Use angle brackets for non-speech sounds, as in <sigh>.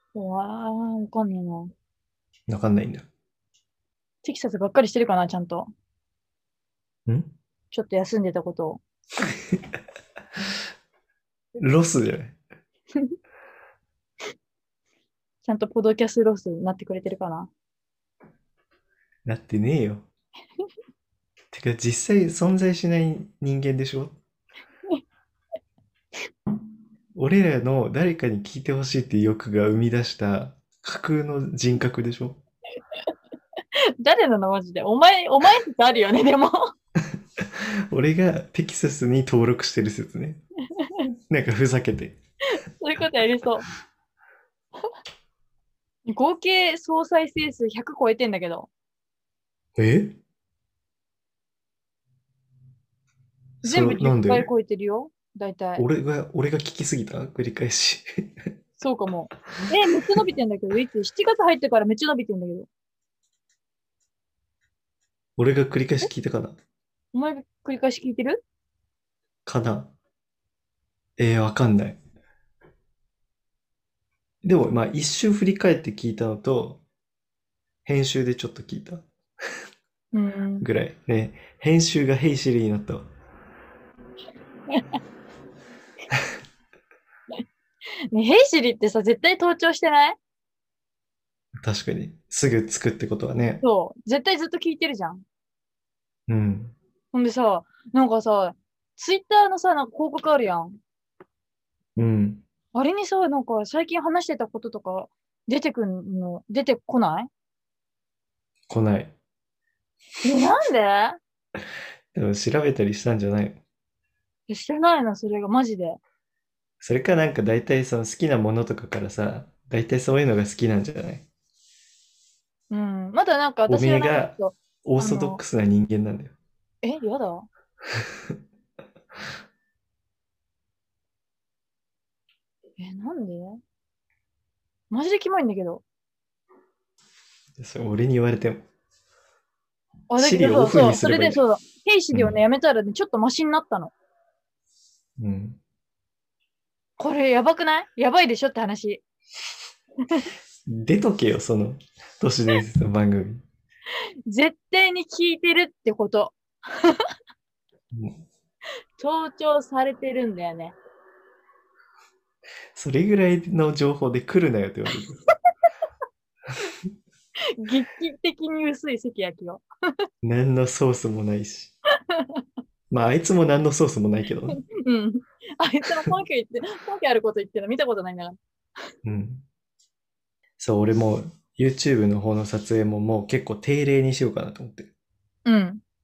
うわあ、わかんないな。わかんないんだ。テキサスばっかりしてるかな、ちゃんと。んちょっと休んでたことを。ロスじゃないちゃんとポドキャスロスになってくれてるかな。 <laughs> なってねえよ。てか実際存在しない人間でしょ俺らの誰かに聞いてほしいっていう欲が生み出した架空の人格でしょ誰なのマジで。お前、お前ってあるよね、 <laughs> でも。俺がテキサスに登録してる説ね。なんかふざけて。そういう <laughs> ことやりそう。合計総再生数100超えてんだけど。えそ全れ部なん10回で超えてるよ。大体。俺が、俺が聞きすぎた繰り返し。そうかも。え、めっちゃ伸びてんだけど、いつ ?7 月入ってからめっちゃ伸びてんだけど。俺が繰り返し聞いたかなお前繰り返し聞いてるかなえー、わかんない。でも、まあ、一周振り返って聞いたのと、編集でちょっと聞いたうん。ぐらい。ね、編集がヘイシリになったわ。ね、ヘイシリってさ、絶対盗聴してない確かに。すぐつくってことはね。そう。絶対ずっと聞いてるじゃん。うん。ほんでさ、なんかさ、ツイッターのさ、なんか広告あるやん。うん。あれにさ、なんか最近話してたこととか出てくんの、出てこない来ない。え、なんででも調べたりしたんじゃないのえ知らないの、それが、マジで。それかなんか大体その好きなものとかからさ、大体そういうのが好きなんじゃないうん。まだなんか私はおめえながんかちょっとオーソドックスな人間なんだよ。え、やだ。え、なんでマジでキモいんだけど。それ俺に言われても。あ、だシけリをど、オフそう、にすそれればいいでんだそようだ。兵士でをうんね、やめたらね、ちょっとマシになったの。うん。これやばくないやばいでしょって話。出とけよ、その都市伝説の番組。絶対に聞いてるってこと。うん盗聴されてるんだよね。それぐらいの情報で来るなよって言わ <laughs> れる。劇的に薄い関焼きを。何のソースもないし。まあ、あいつも何のソースもないけどね。うん。あいつの本拠言って、本拠あること言ってるの見たことないんだから。 <laughs> うん。そう、俺もう YouTube の方の撮影ももう結構定例にしようかなと思ってる。うん。